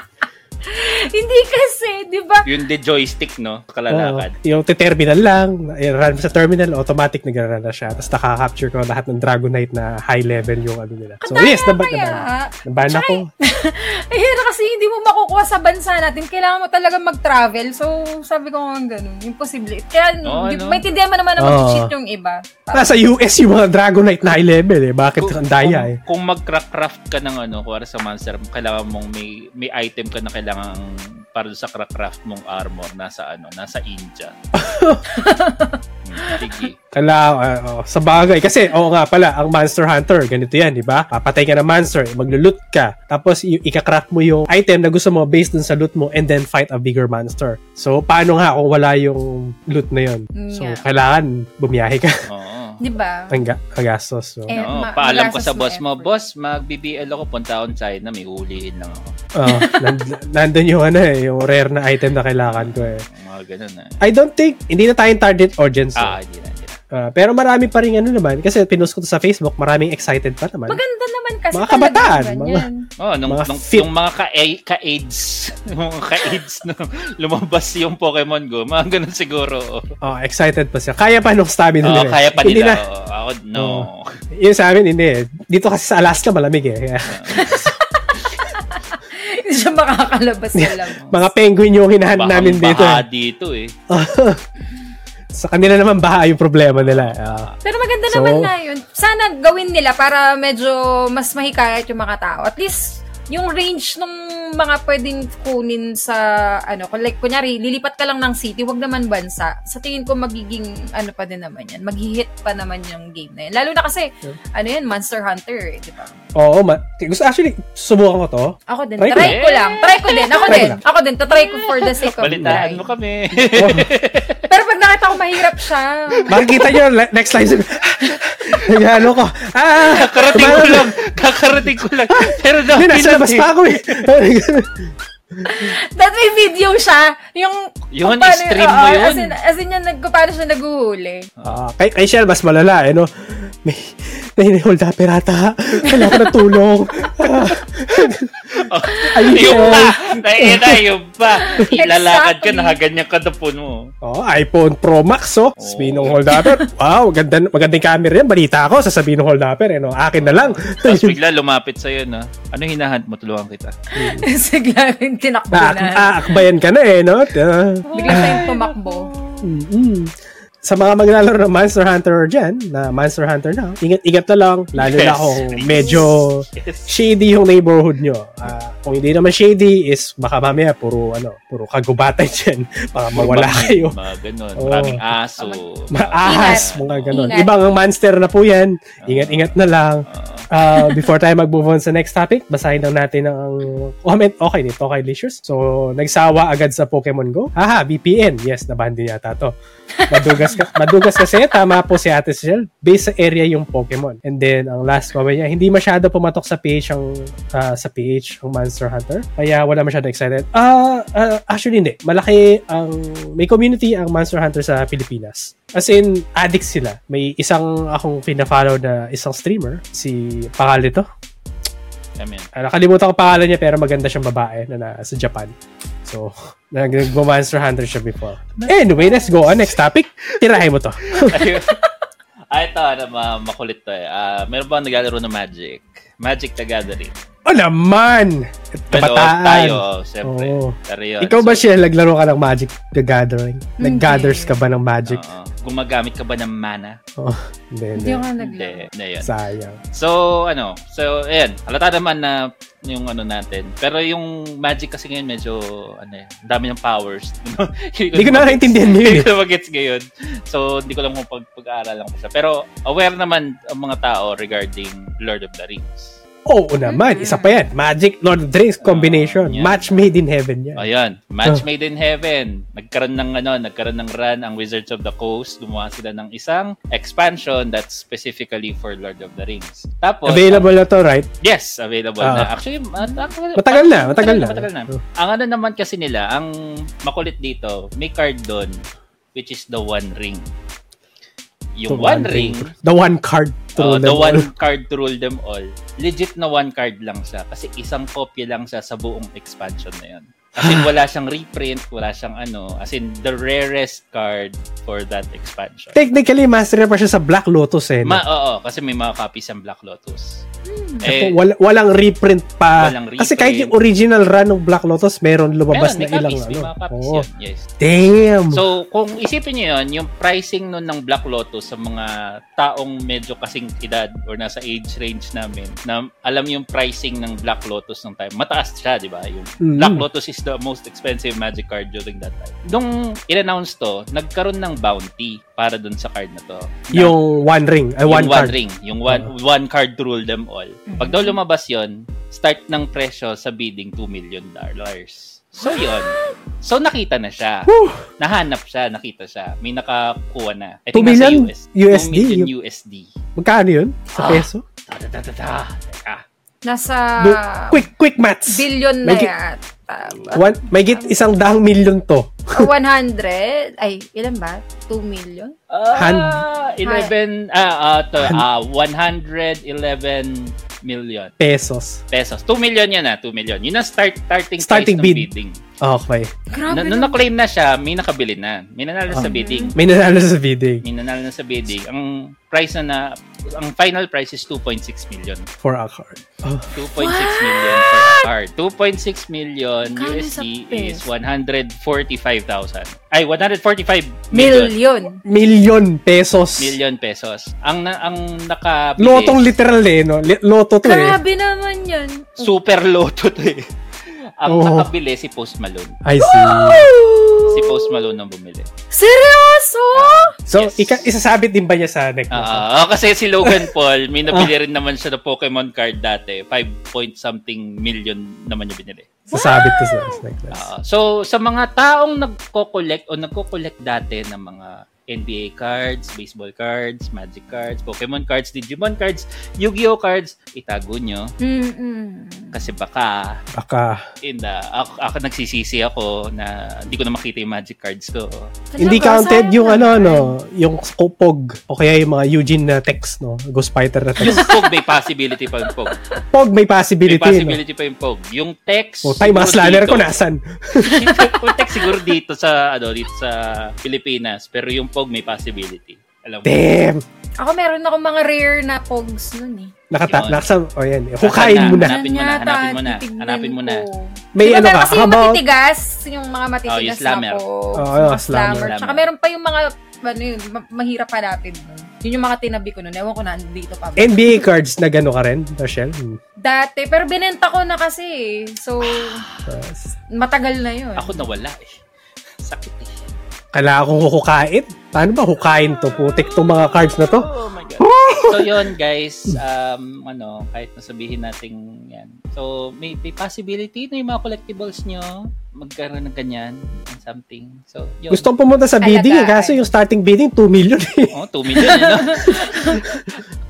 Hindi kasi, di ba? Yun de joystick, no? Kalalakad. Oo. yung terminal lang, eh, run sa terminal, automatic nagrarun na siya. Tapos nakaka-capture ko lahat ng Dragonite na high level yung ano nila. So Kadaya yes, naban kaya. naban. Naban ako. Eh, hirap kasi hindi mo makukuha sa bansa natin. Kailangan mo talaga mag-travel. So, sabi ko nga ganun. Imposible. Kaya, Oo, Oh, di, ano? maintindihan mo naman na Oo. mag-cheat yung iba. Parang- Nasa US yung mga Dragonite na high level eh. Bakit ang daya eh? Kung mag-craft ka ng ano, kuwari sa monster, kailangan mong may, may item ka na kailangan para sa craft mong armor nasa ano, nasa India. Hmm, Sige. Kala, ah, oh, sa bagay. Kasi, oo nga pala, ang Monster Hunter, ganito yan, di ba? Papatay ka ng monster, maglulut ka. Tapos, i- ikakraft mo yung item na gusto mo based dun sa loot mo and then fight a bigger monster. So, paano nga kung wala yung loot na yun? So, Mm, Yeah. kailangan bumiyahe ka Oo. Di ba? ang, ga- ang gastos. So, Eh, No, ma- paalam ko sa magastos boss na mo, effort. boss, mag-BBL ako, punta akong China, may hulihin lang ako. oh, nand- nandun yung ano eh, yung rare na item na kailangan ko eh. Mga ganun na. I don't think, hindi na tayong target audience. eh. Ah, hindi na, hindi na. Ah, pero marami pa rin ano naman, kasi pinost ko to sa Facebook, maraming excited pa naman. Maganda naman kasi Mga mga kabataan, kabataan, Oh, nung, Mga nung, fit. nung mga ka- ka-AIDS, nung mga ka-AIDS na lumabas yung Pokemon Go, mga ganun siguro. Oh, Oh, excited pa siya. Kaya pa nung stamina Oo, nila. eh. Ah, kaya pa Hindi nila. oh. na- Oo, ako, no. Yun sa amin, hindi eh. Dito kasi sa Alaska, malamig eh. Ah. Kaya, Hindi siya makakalabas sa labas. mga penguin yung hinahan Bahang namin dito. baha dito eh. sa kanila naman baha yung problema nila. Ah, Pero maganda So- naman na yun. Sana gawin nila para medyo mas mahikayat yung mga tao. At least, yung range ng mga pwedeng kunin sa, ano, kung like, kunyari, lilipat ka lang ng city, wag naman bansa. Sa tingin ko, magiging, ano pa din naman yan, maghihit pa naman yung game na yun. Lalo na kasi, ano yan, Monster Hunter, eh, di ba? oo, ma- gusto actually, subukan ko to. Ako din, Try try, ko lang. ko lang. Try ko din, ako Try ko din. lang. Ako din, tatry ko for the sake of Balitaan try. mo ano kami. Oh, Pero pag nakita ko, mahirap siya. makikita nyo, le- next live. Naghalo ko. Ah! Kakarating ko tumayo- lang. Kakarating ko lang. Pero na, Hindi, nasa labas pa ako eh. That may video siya. Yung, Yun, kung paano- stream mo oo, yun. As in, as in yun, nag, kung paano siya naguhuli. Ah, kay, kay Shell, mas malala eh, no? May, nahinihol na pirata. Wala ko na tulong. Ah. Ay, yung Shell. pa. Naiina, yung pa. Ilalakad ka, Exactly. nakaganyan ka na puno. Oh, iPhone Pro Max, oh. Spinong holdapper. Wow, ganda, magandang camera yan. Balita ako sa Spinong holdapper. Eh, no? Akin na lang. Tapos bigla lumapit sa'yo, no? Ano hinahunt mo? Tulungan kita. Hmm. Sigla yung tinakbo Naak- na. Aakbayan Ah, ka na eh, no? Ah, Bigla tayong tumakbo. mm-mm. Sa mga maglalaro ng Monster Hunter dyan, na Monster Hunter na, ingat-ingat na lang. Lalo na Yes. kung medyo shady yung neighborhood nyo. Ah, kung hindi naman shady is baka mamaya puro, ano, puro kagubatan dyan. Baka mawala kayo. Mga ganun. Oo. Maraming aso. Maahas, Ingat. mga ganun. Ingat. Ibang ang monster na po yan. Ingat-ingat na lang. Ah, before tayo mag-move on sa next topic, basahin lang natin ang comment okay nito kay Licious. So, nagsawa agad sa Pokemon Go. Haha, VPN. Yes, nabahan din yata to. Madugas, ka, madugas kasi, tama po si Ate Cecil, based sa area yung Pokemon. And then, ang last comment niya, hindi masyado pumatok sa PH ang, ah, sa PH ang Monster Hunter. Kaya wala masyado excited. Ah, ah, actually hindi. Malaki ang, may community ang Monster Hunter sa Pilipinas. As in, addicts sila. May isang akong pinafollow na isang streamer, si Pakalito. Amen. Ah, nakalimutan ko pangalan niya pero maganda siyang babae na, na- sa Japan. So, nag- nagmo-monster hunter siya before. Anyway, let's go on. Next topic. Tirahin mo to. Ayun. Ay, ito, ano, ma- makulit to eh. Ah, meron ba naglalaro ng Magic? Magic the Gathering. Oh naman! Pero Kabataan. tayo, siyempre. Oo. Pero yun, Ikaw ba so, siya naglaro ka ng Magic the Gathering? Nag-gathers ka ba ng Magic? oo. gumagamit ka ba ng mana? Oh, hindi, hindi. Hindi ako naglaro. Hindi, hindi yun. Sayang. So, ano, so, ayan, halata naman na yung ano natin. Pero yung Magic kasi ngayon medyo, ano eh, ang dami ng powers. Hindi ko na naiintindihan yun Hindi eh. ko na mag-gets ngayon. So, hindi ko lang kung pag- pag-aaralan ko siya. Pero, aware naman ang mga tao regarding Lord of the Rings. Oo naman, isa pa yan. Magic Lord of the Rings combination. Ah, yan. Match made in heaven yan. Ayan, match Oh. made in heaven. Nagkaroon ng ano, nagkaroon ng run ang Wizards of the Coast. Gumawa sila ng isang expansion that's specifically for Lord of the Rings. Tapos, um, Available na to, right? Yes, available Ah. na. Actually, mat- actually, Matagal na, matagal na. Matagal na. Oh. Ang ano naman kasi nila, ang makulit dito, may card doon, which is the One Ring. To Yung One, Ring, The one card to oh, rule the them all. one card to rule them all. Legit na one card lang siya kasi isang copy lang siya sa buong expansion na yun. As in, wala siyang reprint, wala siyang ano. As in, the rarest card for that expansion. Technically, master pa siya sa Black Lotus eh. no? Ma, oo, kasi may mga copies ang Black Lotus. Eh, Ako, Hmm. wala- walang reprint pa. Walang reprint. Kasi kahit yung original run ng Black Lotus, meron lumabas meron, may na ilang copies, May mga ano. copies Oo. yun, yes. Damn! So, kung isipin nyo yun, yung pricing nun ng Black Lotus sa mga taong medyo kasing edad or nasa age range namin, na alam yung pricing ng Black Lotus nung time, mataas siya, di ba? Yung Mm. Black Lotus is reached the most expensive magic card during that time. Nung in-announce to, nagkaroon ng bounty para dun sa card na to. Na- Yung one ring. Ay, one yung one card. ring. Yung one, one card to rule them all. Pag daw lumabas yon start ng presyo sa bidding 2 million dollars. So yon So nakita na siya. Whew! Nahanap siya, nakita siya. May nakakuha na. I 2 nasa million US. USD? 2 million USD. Magkano yun? Sa Ah. peso? Da, da, da, da, da. Teka. Nasa Do- Ah, quick, quick maths! billion na May gi- yata. One, may git isang dahang milyon to. O, 100? Ay, ilan ba? 2 million? Ah, Hand. 11, ah, ah, to, ah, 111 million Pesos. pesos. 2 million yan ah, 2 million. Yun ang start, starting, price Starting ng bid. bidding. Okay. Grabe Na- Nung naman. na-claim na siya, may nakabili na. May nanalo sa Ah. bidding. May nanalo sa eh. bidding May nanalo na sa bidding. Ang price na na, ang final price is 2.6 million. for a card. Oh, 2.6 What? million for a car. 2.6 million Magkano sa USD is peso? 145,000. Ay, 145 million. Million. million pesos. million pesos. Ang na, ang nakabili. Lotong literal eh, no? Li- Loto to eh. Grabe naman yun. Super loto to eh. Ang Oo. nakabili si Post Malone. I see. Si Post Malone ang bumili. Seryoso? So, Yes. ika- isasabit din ba niya sa neck? mo? Ah, ah, kasi si Logan Paul, may nabili rin naman siya ng Pokemon card dati. 5 point something million naman yung binili. Sasabit ko sa necklace. Ah, so, sa mga taong nagko-collect o nagko-collect dati ng mga NBA cards, baseball cards, Magic cards, Pokemon cards, Digimon cards, Yu-Gi-Oh cards, itago nyo. Mm-mm. Ano Kasi baka, Baka. in the, ako, ako nagsisisi ako na hindi ko na makita yung Magic cards ko. Hindi counted Sayang yung ano, naman. no? Yung kopog. O kaya yung mga Eugene na text, no? Ghost fighter na Yung text. Pog, may possibility pa yung Pog. Pog, may May possibility, no? possibility pa yung Pog. Yung text, O, tayo, mga siguro slanner dito. ko nasan? yung text siguro dito sa, ano, dito sa Pilipinas. Pero yung Pog, may possibility. Alam mo. Damn! Ako meron akong mga rare na pogs nun eh. Nakata, Yun. nakasam, o yan. eh. Nasaan Hukayin na? mo na. Hanapin mo na, Yata, hanapin mo na, titignan hanapin mo na. ko. May Diba, ano pero ka, kasi yung habang, matitigas, yung mga matitigas Oh, yung na slammer. pogs, Oo, mga yung slammer. Tsaka meron pa yung mga, ano yun, ma- mahirap hanapin nun. Yun yung mga tinabi ko nun. Ewan ko na, dito pa. ba? NBA cards na gano'n ka rin, Rochelle? Hmm. Dati, pero binenta ko na kasi eh. So, Tapos, matagal na yun. Ako nawala eh. Sakit eh. Kailangan kong hukukain? Paano ba hukain to? Putik tong mga cards na to? Oh my God. so yun guys, um, ano, kahit nasabihin natin yan. So may, may possibility na yung mga collectibles nyo magkaroon ng ganyan and something. So yun. Gusto kong pumunta sa bidding eh, Alagaan. kaso yung starting bidding, 2 million eh. Oh, 2 million eh, no?